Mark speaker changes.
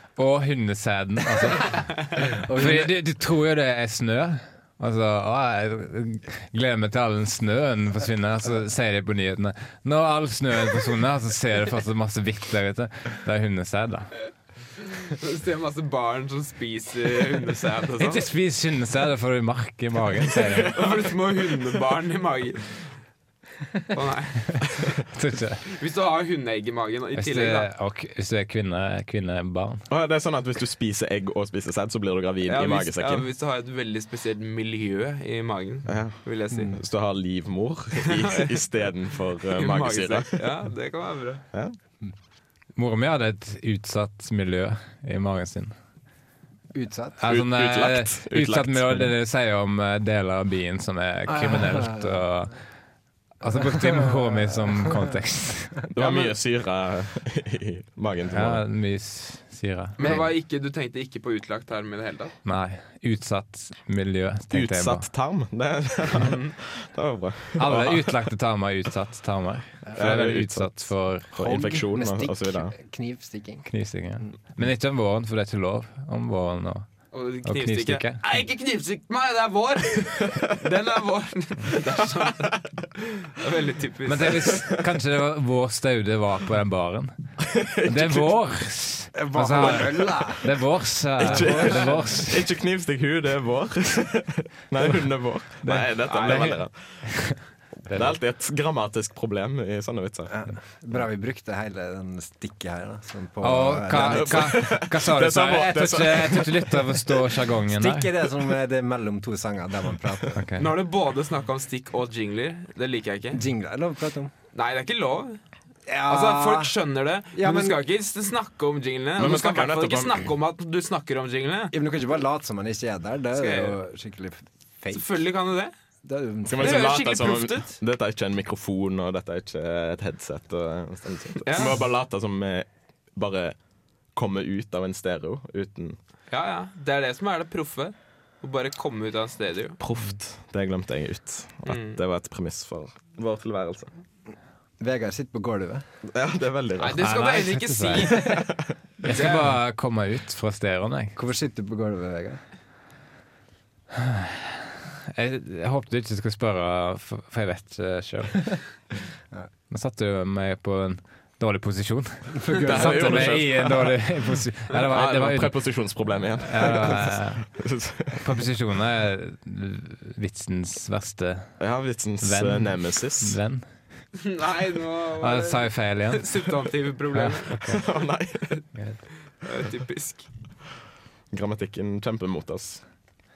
Speaker 1: Og hundesæden, altså. Fordi du, du tror jo det er snø. Altså, å, jeg gleder meg til all den snøen forsvinner. Så sier de på nyhetene Når all snøen forsvinner, så ser du fortsatt masse hvitt der ute. Det er hundesæd, da.
Speaker 2: Du ser masse barn som spiser hundesæd og
Speaker 1: Ikke
Speaker 2: sånn.
Speaker 1: spis hundesæd, da får du mark i magen. Sier de.
Speaker 2: Og får du små hundebarn i magen. Å nei.
Speaker 1: Jeg Tror ikke.
Speaker 2: Hvis du har hundeegg i magen i
Speaker 1: Hvis du,
Speaker 2: tillegg, da.
Speaker 1: og, hvis du er kvinne, kvinnebarn.
Speaker 3: Og det er sånn at Hvis du spiser egg og spiser sæd, så blir du gravid
Speaker 2: Ja,
Speaker 3: i
Speaker 2: hvis, ja,
Speaker 3: magesekken.
Speaker 2: hvis du har et veldig spesielt miljø i magen,
Speaker 3: Ja. Mm.
Speaker 2: vil jeg si.
Speaker 3: Hvis du har livmor istedenfor uh,
Speaker 2: I
Speaker 3: magesyre.
Speaker 2: magesekk. Ja, det kan være bra.
Speaker 1: Mora mi hadde et utsatt miljø i magen sin.
Speaker 4: Utsatt?
Speaker 1: Ja,
Speaker 3: Ut-
Speaker 1: sånn, eh,
Speaker 3: utlagt. Utlagt.
Speaker 1: Utsatt med å- det de sier om eh, deler av byen som er kriminelt. Og, altså brukte jeg håret mitt som kontekst.
Speaker 3: Det var mye syre i magen til
Speaker 1: Ja,
Speaker 3: Mona.
Speaker 1: mye s- syre.
Speaker 2: Men det var ikke, du tenkte ikke på utlagt tarm i det hele tatt?
Speaker 1: Nei. Utsatt miljø, tenkte jeg
Speaker 3: Utsatt
Speaker 1: bare.
Speaker 3: tarm. Det, det var bra.
Speaker 1: Alle utlagte tarmer er utsatt tarmer. For det er veldig utsatt for
Speaker 3: For infeksjon og, og så videre.
Speaker 4: Knivstikking.
Speaker 1: knivstikking. ja. Men ikke om våren, for det er ikke lov om våren nå.
Speaker 2: Og
Speaker 1: Og
Speaker 2: knivstikke.
Speaker 1: knivstikke.
Speaker 2: Nei, ikke knivstikk meg! Det er vår! Den er vår. Det er, sånn. det er veldig typisk.
Speaker 1: Men tenk hvis kanskje det var vår staude var på den baren. Det er vårs! Altså, det er vårs. eh, Det er vårs.
Speaker 3: Ikke knivstikk hun, det er vår. Nei, hun er vår. Nei, dette
Speaker 1: Nei.
Speaker 3: blir veldig rart. Det er alltid et grammatisk problem i sånne vitser.
Speaker 4: Bra vi brukte hele den stikket her, da. Sånn på,
Speaker 1: Og hva, hva, hva sa du?
Speaker 3: Det sa
Speaker 1: Sverre? Jeg
Speaker 3: Morten,
Speaker 1: tror ikke, jeg tror ikke lytter forstår sjargongen
Speaker 4: Stikk
Speaker 1: der.
Speaker 4: er det som er det mellom to sanger der man prater.
Speaker 1: Ok.
Speaker 2: Nå har du både snakka om stikk og jingler. Det liker jeg ikke.
Speaker 4: Jingler er lov å prate om.
Speaker 2: Nei, det er ikke lov.
Speaker 4: Ja.
Speaker 2: Altså, Folk skjønner det,
Speaker 4: Ah. Ja,
Speaker 2: men
Speaker 4: men-
Speaker 2: du skal ikke s- snakke om jinglene.
Speaker 3: Men
Speaker 2: Og
Speaker 3: vi
Speaker 2: du skal i
Speaker 3: snakker
Speaker 2: hvert fall ikke
Speaker 3: nettopp om-
Speaker 2: snakke om at du snakker om jinglene.
Speaker 4: Ja, men du kan ikke bare late som man ikke er der. Det
Speaker 2: Skal
Speaker 4: er
Speaker 2: jeg
Speaker 4: jo skikkelig fake.
Speaker 2: Selvfølgelig kan du det.
Speaker 4: Det er jo-
Speaker 3: Skal man
Speaker 2: Det
Speaker 3: liksom
Speaker 2: høres
Speaker 3: late
Speaker 2: skikkelig
Speaker 3: som om
Speaker 2: proft ut.
Speaker 3: dette er ikke en mikrofon, og dette er ikke et headset? Og sånn. sånt.
Speaker 2: Ja.
Speaker 3: Så må man bare late som vi bare kommer ut av en stereo uten
Speaker 2: Ja, ja. Det er det som er det proffe. Å bare komme ut av en studio.
Speaker 3: proft. Det glemte jeg ut. At
Speaker 2: Mm.
Speaker 3: det var et premiss for vår tilværelse.
Speaker 4: Vegard sitter på gulvet.
Speaker 3: Ja, det er veldig
Speaker 2: Nei,
Speaker 3: rart.
Speaker 2: det skal du
Speaker 1: Nei, nei,
Speaker 2: heller ikke si.
Speaker 1: jeg Jeg skal bare komme ut fra stereoen, jeg.
Speaker 4: Hvorfor sitter du på gulvet, Vegard?
Speaker 1: jeg. Jeg håpet du ikke skulle spørre, for for jeg vet ikke sjøl. Nå satte du meg på en dårlig posisjon.
Speaker 3: Det
Speaker 1: Jeg
Speaker 3: her
Speaker 1: satte
Speaker 3: gjorde
Speaker 1: meg
Speaker 3: du
Speaker 1: i
Speaker 3: selv.
Speaker 1: en dårlig posisjon. Ja, det var, det var, ut-
Speaker 3: preposisjonsproblem igjen.
Speaker 1: ja, det var, preposisjoner er vitsens verste
Speaker 3: Jeg har vitsens
Speaker 1: Venn.
Speaker 3: eh, nemesis.
Speaker 1: venn.
Speaker 2: Nei, nå
Speaker 1: Ja, jeg sa jeg feil igjen?
Speaker 2: Substantive problemer.
Speaker 3: Å nei.
Speaker 2: Det er Typisk.
Speaker 3: Grammatikken kjemper mot oss.